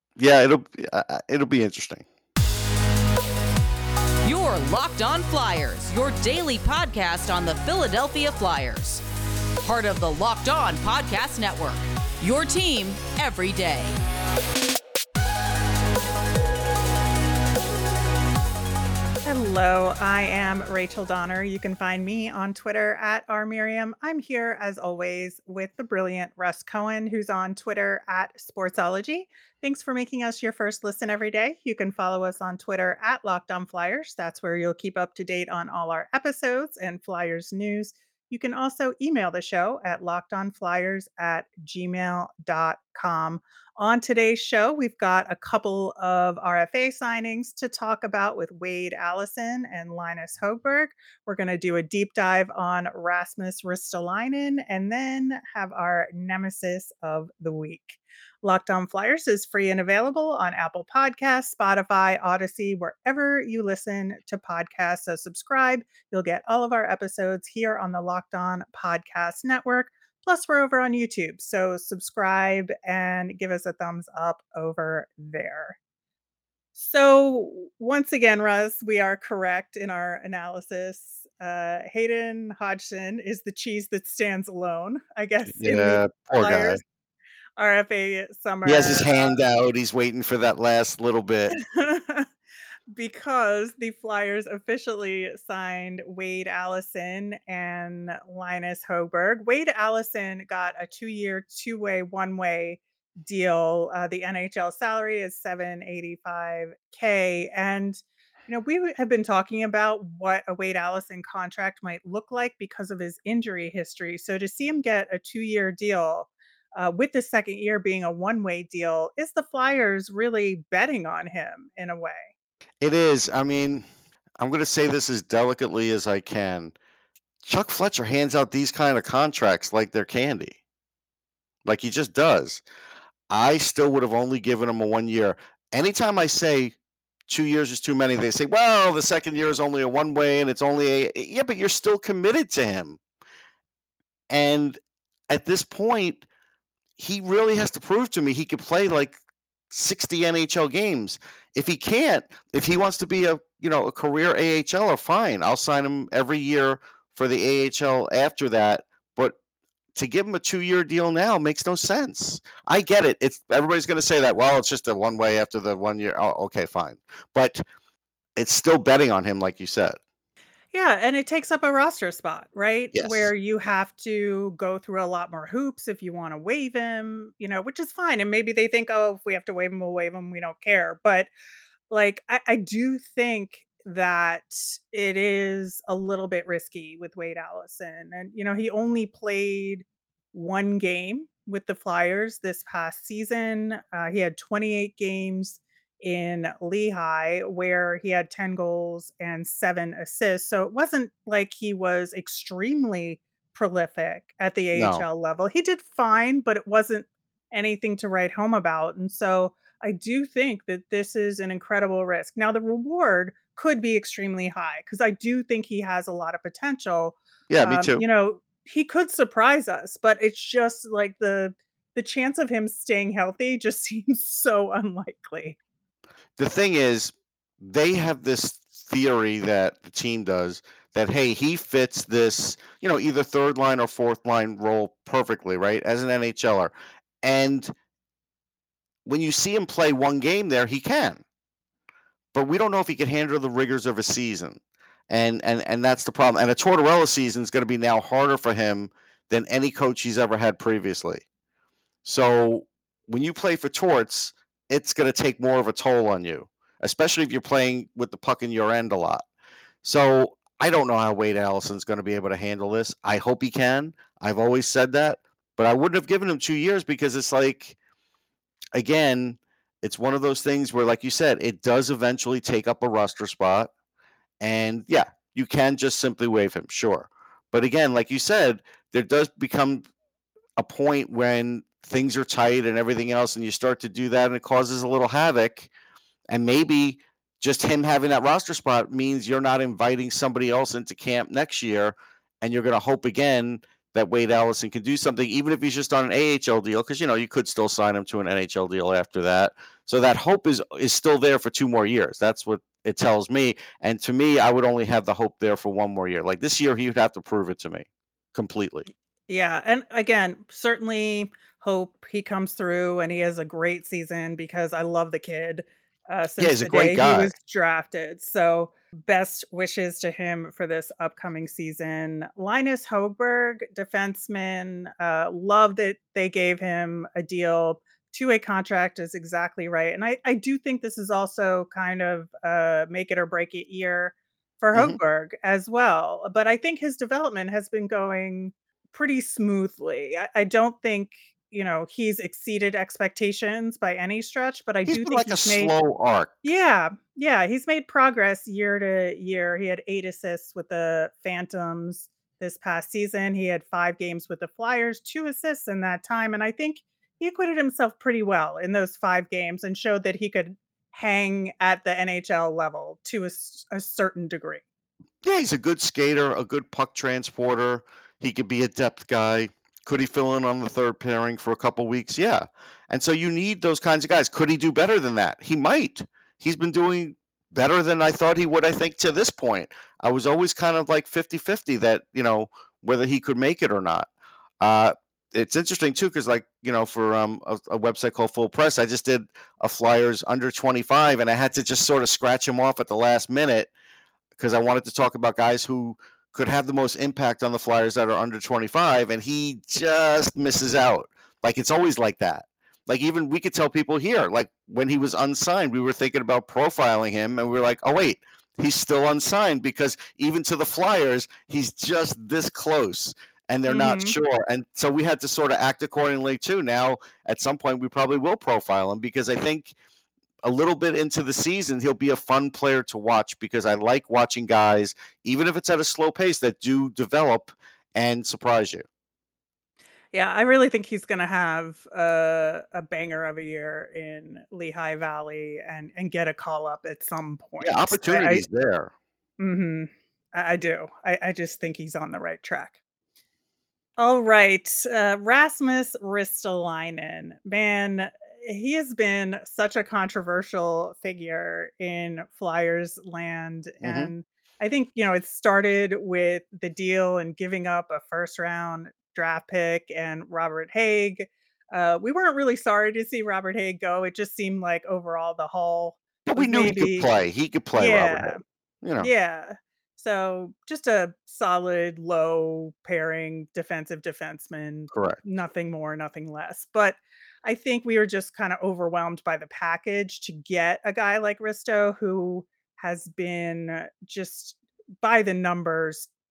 Yeah, it'll uh, it'll be interesting. Your Locked On Flyers, your daily podcast on the Philadelphia Flyers. Part of the Locked On Podcast Network. Your team every day. Hello, I am Rachel Donner. You can find me on Twitter at rmiriam. I'm here as always with the brilliant Russ Cohen, who's on Twitter at Sportsology. Thanks for making us your first listen every day. You can follow us on Twitter at Locked On Flyers. That's where you'll keep up to date on all our episodes and Flyers news. You can also email the show at lockedonflyers at gmail.com. On today's show, we've got a couple of RFA signings to talk about with Wade Allison and Linus Hogberg. We're going to do a deep dive on Rasmus Ristolainen and then have our nemesis of the week. Locked On Flyers is free and available on Apple Podcasts, Spotify, Audacy, wherever you listen to podcasts. So subscribe. You'll get all of our episodes here on the Locked On Podcast Network. Plus, we're over on YouTube. So subscribe and give us a thumbs up over there. So, once again, Russ, we are correct in our analysis. Uh, Hayden Hodgson is the cheese that stands alone, I guess. Yeah, poor guy. RFA summer. He has his hand out. He's waiting for that last little bit. because the Flyers officially signed Wade Allison and Linus Hogberg. Wade Allison got a two year, two way, one way deal. Uh, the NHL salary is 785K. And, you know, we have been talking about what a Wade Allison contract might look like because of his injury history. So to see him get a two year deal, uh, with the second year being a one way deal, is the Flyers really betting on him in a way? It is. I mean, I'm going to say this as delicately as I can. Chuck Fletcher hands out these kind of contracts like they're candy, like he just does. I still would have only given him a one year. Anytime I say two years is too many, they say, well, the second year is only a one way and it's only a. Yeah, but you're still committed to him. And at this point, he really has to prove to me he could play like 60 NHL games. If he can't, if he wants to be a you know a career AHLer, uh, fine. I'll sign him every year for the AHL after that. But to give him a two-year deal now makes no sense. I get it. It's everybody's going to say that. Well, it's just a one way after the one year. Oh, okay, fine. But it's still betting on him, like you said. Yeah, and it takes up a roster spot, right? Yes. Where you have to go through a lot more hoops if you want to waive him, you know, which is fine. And maybe they think, oh, if we have to waive him, we'll waive him. We don't care. But like, I, I do think that it is a little bit risky with Wade Allison. And, you know, he only played one game with the Flyers this past season. Uh, he had 28 games in Lehigh, where he had 10 goals and seven assists. So it wasn't like he was extremely prolific at the AHL No. level. He did fine, but it wasn't anything to write home about. And so I do think that this is an incredible risk. Now, the reward could be extremely high because I do think he has a lot of potential. Yeah, me Um, too. you know, he could surprise us, but it's just like the the chance of him staying healthy just seems so unlikely. The thing is, they have this theory that the team does that hey, he fits this, you know, either third line or fourth line role perfectly, right? As an NHLer. And when you see him play one game there, he can. But we don't know if he can handle the rigors of a season. And and and that's the problem. And a Tortorella season is going to be now harder for him than any coach he's ever had previously. So when you play for Torts, it's going to take more of a toll on you, especially if you're playing with the puck in your end a lot. So I don't know how Wade Allison's going to be able to handle this. I hope he can. I've always said that, but I wouldn't have given him two years because it's like, again, it's one of those things where, like you said, it does eventually take up a roster spot. And yeah, you can just simply waive him, sure. But again, like you said, there does become a point when things are tight and everything else, and you start to do that, and it causes a little havoc. And maybe just him having that roster spot means you're not inviting somebody else into camp next year, and you're going to hope again that Wade Allison can do something, even if he's just on an AHL deal, because you know you could still sign him to an NHL deal after that. So that hope is is still there for two more years. That's what it tells me. And to me, I would only have the hope there for one more year. Like this year, he would have to prove it to me completely. Yeah, and again, certainly hope he comes through and he has a great season because I love the kid uh, Yeah, since he's a great he guy. was drafted. So best wishes to him for this upcoming season. Linus Hogberg, defenseman, uh, love that they gave him a deal. Two-way contract is exactly right. And I, I do think this is also kind of uh, make it or break it year for hmm Hogberg as well. But I think his development has been going pretty smoothly. I, I don't think, you know, he's exceeded expectations by any stretch, but I He's do been think like a he's made slow arc. yeah, yeah, he's made progress year to year. He had 8 assists with the Phantoms this past season. He had 5 games with the Flyers, 2 assists in that time, and I think he acquitted himself pretty well in those 5 games and showed that he could hang at the NHL level to a, a certain degree. Yeah, he's a good skater, a good puck transporter. He could be a depth guy. Could he fill in on the third pairing for a couple weeks? Yeah. And so you need those kinds of guys. Could he do better than that? He might. He's been doing better than I thought he would, I think, to this point. I was always kind of like 50 50 that, you know, whether he could make it or not. Uh, it's interesting too, because like you know, for um, a, a website called Full Press, I just did a Flyers under 25, and I had to just sort of scratch him off at the last minute because I wanted to talk about guys who could have the most impact on the Flyers that are under 25, and he just misses out. Like it's always like that. Like even we could tell people here, like when he was unsigned, we were thinking about profiling him, and we were like, oh wait, he's still unsigned because even to the Flyers, he's just this close. And they're not Mhm. sure. And so we had to sort of act accordingly too. Now, at some point, we probably will profile him because I think a little bit into the season, he'll be a fun player to watch because I like watching guys, even if it's at a slow pace, that do develop and surprise you. Yeah, I really think he's gonna have a a banger of a year in Lehigh Valley and and get a call up at some Yeah, point. I, I opportunities there. mhm, I, I do. I, I just think he's on the right track. All right, uh, Rasmus Ristolainen, man, he has been such a controversial figure in Flyers land, hmm and I think you know it started with the deal and giving up a first round draft pick and Robert Hagg. Uh, we weren't really sorry to see Robert Hagg go. It just seemed like overall the whole. But we knew he could play. He could play Robert yeah Hill. You know, yeah. So just a solid low pairing defensive defenseman, correct. nothing more, nothing less. But I think we were just kind of overwhelmed by the package to get a guy like Risto who has been just by the numbers